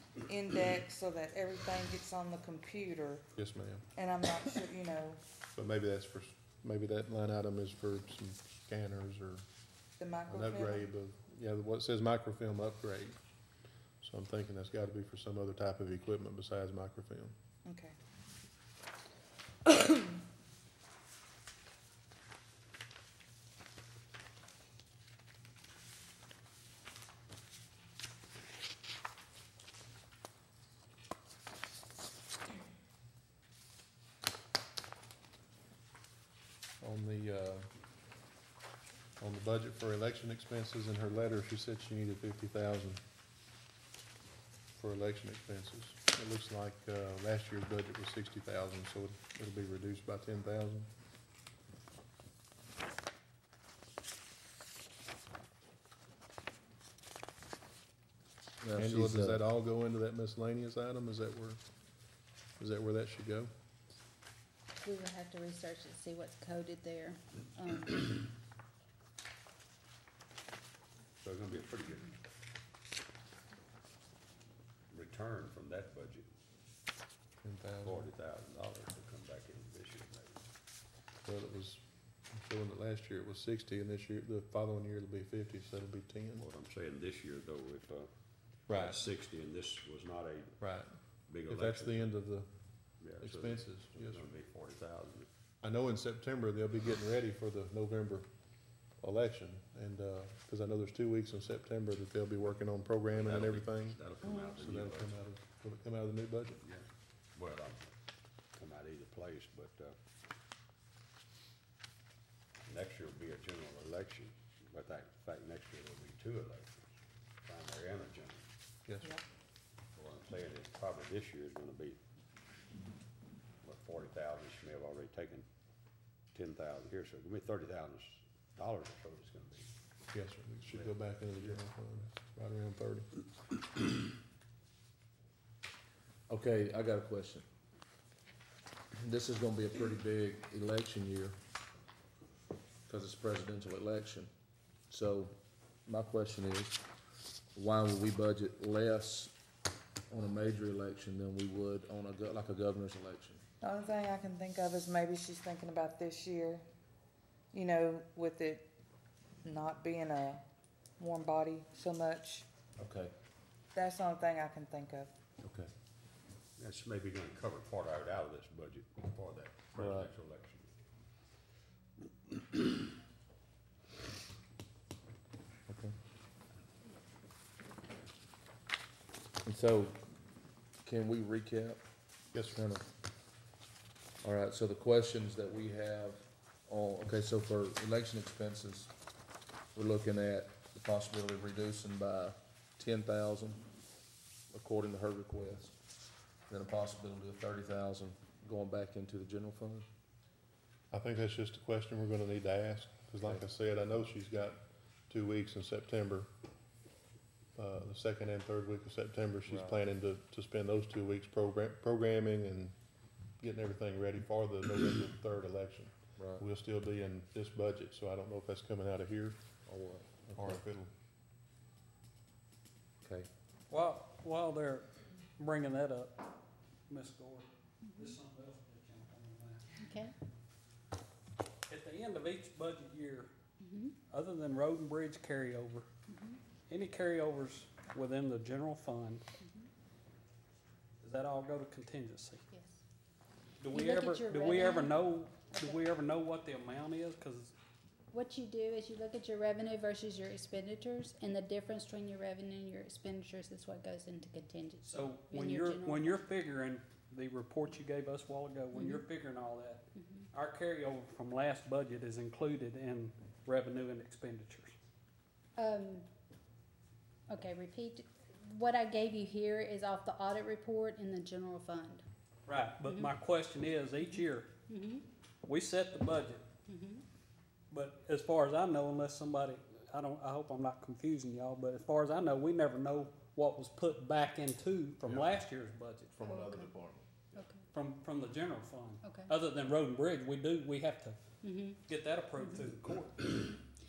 indexed so that everything gets on the computer, Yes, ma'am. and I'm not sure, you know, But maybe that's for, maybe that line item is for some scanners or the an upgrade microfilm. of, yeah, what it says microfilm upgrade. So I'm thinking that's gotta be for some other type of equipment besides microfilm. Okay. On the, uh, on the budget for election expenses, in her letter, she said she needed fifty thousand for election expenses. It looks like, uh, last year's budget was sixty thousand, so it- it'll be reduced by ten thousand. Now, Angela, she's, does uh, that all go into that miscellaneous item? Is that where, is that where that should go? We will have to research and see what's coded there. Um, So it's gonna be a pretty good return from that budget, Ten thousand. forty thousand dollars to come back in this year maybe. Well, it was, I'm showing that last year it was sixty, and this year, the following year it'll be fifty, so it'll be ten. What I'm saying this year though, if, uh, it's sixty and this was not a Right. big election. If that's the end of the yeah, so expenses, yes. It's gonna be forty thousand. I know in September, they'll be getting ready for the November election, and, uh 'cause cause I know there's two weeks in September that they'll be working on programming and That'll be- everything. That'll come out So of the new that'll come out budget. of, will it come out of the new budget? Yeah, well, I'll come out either place, but, uh, next year will be a general election, but that, in fact, next year will be two elections, primary and a general. Yes, Yeah. What I'm saying is probably this year is gonna be, what, forty thousand, she may have already taken ten thousand here, so it's gonna be thirty thousand dollars or so it's gonna be. yes, sir. It should go back into the general fund, uh, right around thirty. Okay, I got a question. This is gonna be a pretty big election year, cause it's presidential election. So, my question is, why would we budget less on a major election than we would on a, go- like a governor's election? The only thing I can think of is maybe she's thinking about this year, you know, with it not being a warm body so much. Okay, That's the only thing I can think of. okay. That's maybe gonna cover part of it out of this budget for that presidential election. And so, can we recap? Yes, sir. Kind of. All right, so the questions that we have, on okay, so for election expenses, we're looking at the possibility of reducing by ten thousand, according to her request. Then a possibility of thirty thousand going back into the general fund? I think that's just a question we're gonna need to ask, because like I said, I know she's got two weeks in September. Uh, the second and third week of September, she's Right. planning to, to spend those two weeks program, programming and getting everything ready for the November third election. Right. We'll still be in this budget, so I don't know if that's coming out of here Or what? or if it'll, Okay, While, while they're bringing that up, Ms. Gore, there's something else that came up on that. Okay? At the end of each budget year, Mhm. other than road and bridge carryover, Mm-hmm. any carryovers within the general fund, Mm-hmm. does that all go to contingency? Yes. Do You we look at ever, your do we revenue. ever know, do Okay. we ever know what the amount is? Cause What you do is you look at your revenue versus your expenditures, and the difference between your revenue and your expenditures is what goes into contingency. so when In your you're, general- when you're figuring the report you gave us a while ago, when Mhm. you're figuring all that, Mhm. our carryover from last budget is included in revenue and expenditures. Um, okay, repeat, what I gave you here is off the audit report in the general fund. Right, but my question is, each year, Mm-hmm, we set the budget, mm-hmm. but as far as I know, unless somebody, I don't, I hope I'm not confusing y'all, but as far as I know, we never know what was put back into from Yeah. last year's budget, from Oh, another okay. department. Okay, from, from the general fund. okay. Other than road and bridge, we do, we have to Mm-hmm. get that approved through the court.